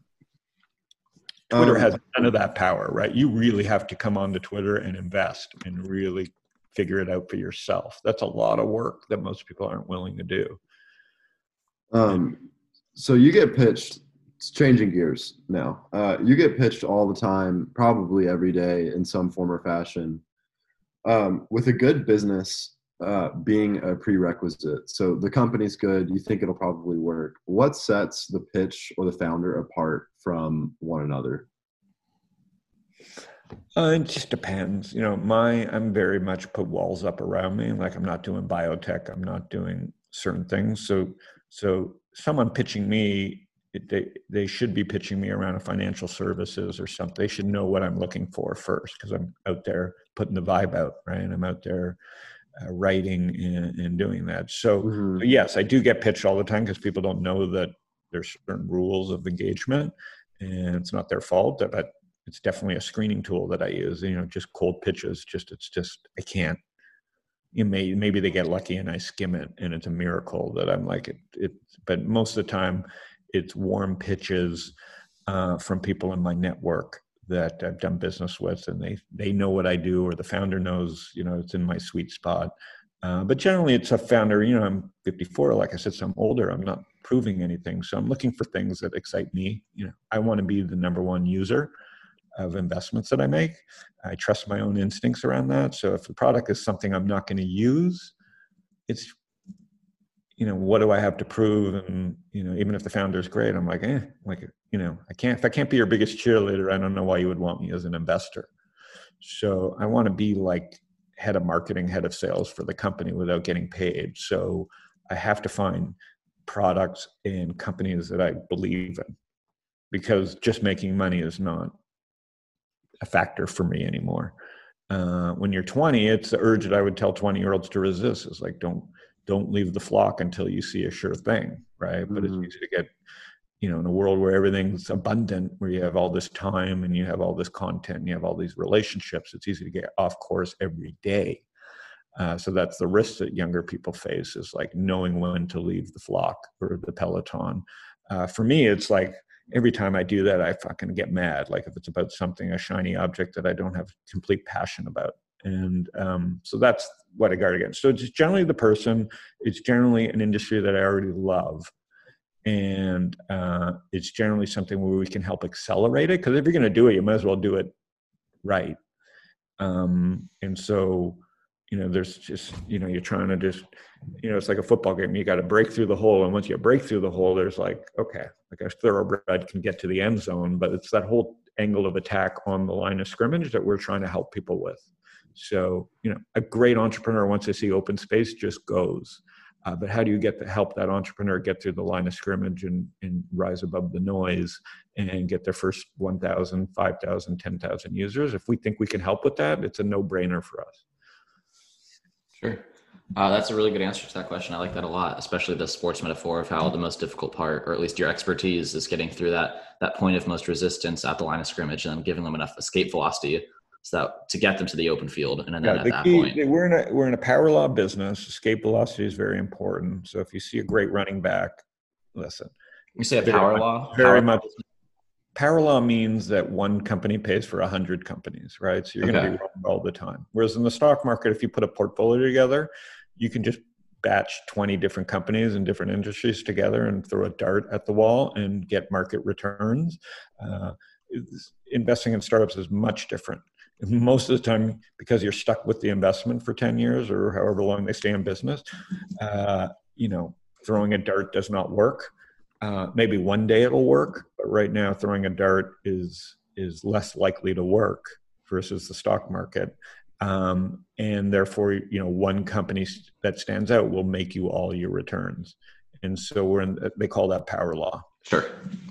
Twitter um, has none of that power, right? You really have to come onto Twitter and invest and really figure it out for yourself. That's a lot of work that most people aren't willing to do. Um, so you get pitched it's changing gears now. Uh, you get pitched all the time, probably every day in some form or fashion. Um, with a good business uh, being a prerequisite, so the company's good, you think it'll probably work. What sets the pitch or the founder apart from one another? Uh, it just depends. You know, my I'm very much put walls up around me. Like I'm not doing biotech. I'm not doing certain things. So so someone pitching me they they should be pitching me around a financial services or something. They should know what I'm looking for first because I'm out there putting the vibe out, right? And I'm out there uh, writing and, and, doing that. So, mm-hmm. yes, I do get pitched all the time because people don't know that there's certain rules of engagement, and it's not their fault. But it's definitely a screening tool that I use. You know, just cold pitches. Just it's just I can't. You may maybe they get lucky and I skim it, and it's a miracle that I'm like it. it but most of the time it's warm pitches uh, from people in my network that I've done business with, and they they know what I do, or the founder knows, you know, it's in my sweet spot. Uh, but generally, it's a founder. You know, I'm 54. Like I said, so I'm older. I'm not proving anything, so I'm looking for things that excite me. You know, I want to be the number one user of investments that I make. I trust my own instincts around that. So if the product is something I'm not going to use, it's you know, what do I have to prove? And, you know, even if the founder is great, I'm like, eh, like, you know, I can't, if I can't be your biggest cheerleader, I don't know why you would want me as an investor. So I want to be like head of marketing, head of sales for the company without getting paid. So I have to find products and companies that I believe in because just making money is not a factor for me anymore. Uh, when you're 20, it's the urge that I would tell 20 year olds to resist. It's like, don't, don't leave the flock until you see a sure thing, right? Mm-hmm. But it's mm-hmm. easy to get, you know, in a world where everything's abundant, where you have all this time and you have all this content and you have all these relationships, it's easy to get off course every day. Uh, so that's the risk that younger people face is like knowing when to leave the flock or the peloton. Uh, for me, it's like every time I do that, I fucking get mad. Like if it's about something, a shiny object that I don't have complete passion about and um, so that's what I guard against. So it's generally the person. It's generally an industry that I already love, and uh, it's generally something where we can help accelerate it. Because if you're going to do it, you might as well do it right. Um, and so, you know, there's just you know, you're trying to just you know, it's like a football game. You got to break through the hole, and once you break through the hole, there's like okay, like a thoroughbred can get to the end zone, but it's that whole angle of attack on the line of scrimmage that we're trying to help people with. So, you know, a great entrepreneur, once they see open space, just goes. Uh, but how do you get to help that entrepreneur get through the line of scrimmage and, and rise above the noise and get their first 1,000, 5,000, 10,000 users? If we think we can help with that, it's a no brainer for us. Sure. Uh, that's a really good answer to that question. I like that a lot, especially the sports metaphor of how the most difficult part, or at least your expertise, is getting through that that point of most resistance at the line of scrimmage and then giving them enough escape velocity so that to get them to the open field and then yeah, at the that key, point we're in a we're in a power law business. Escape velocity is very important. So if you see a great running back listen. You say a power law? very power much. law. power law means that one company pays for a hundred companies right? So you're okay. going to be wrong all the time. Whereas in the stock market if you put a portfolio together you can just batch 20 different companies in different industries together and throw a dart at the wall and get market returns. Uh, investing in startups is much different most of the time because you're stuck with the investment for 10 years or however long they stay in business uh, you know throwing a dart does not work. Uh, maybe one day it'll work but right now throwing a dart is is less likely to work versus the stock market. Um, and therefore you know one company that stands out will make you all your returns. And so we're in they call that power law. Sure.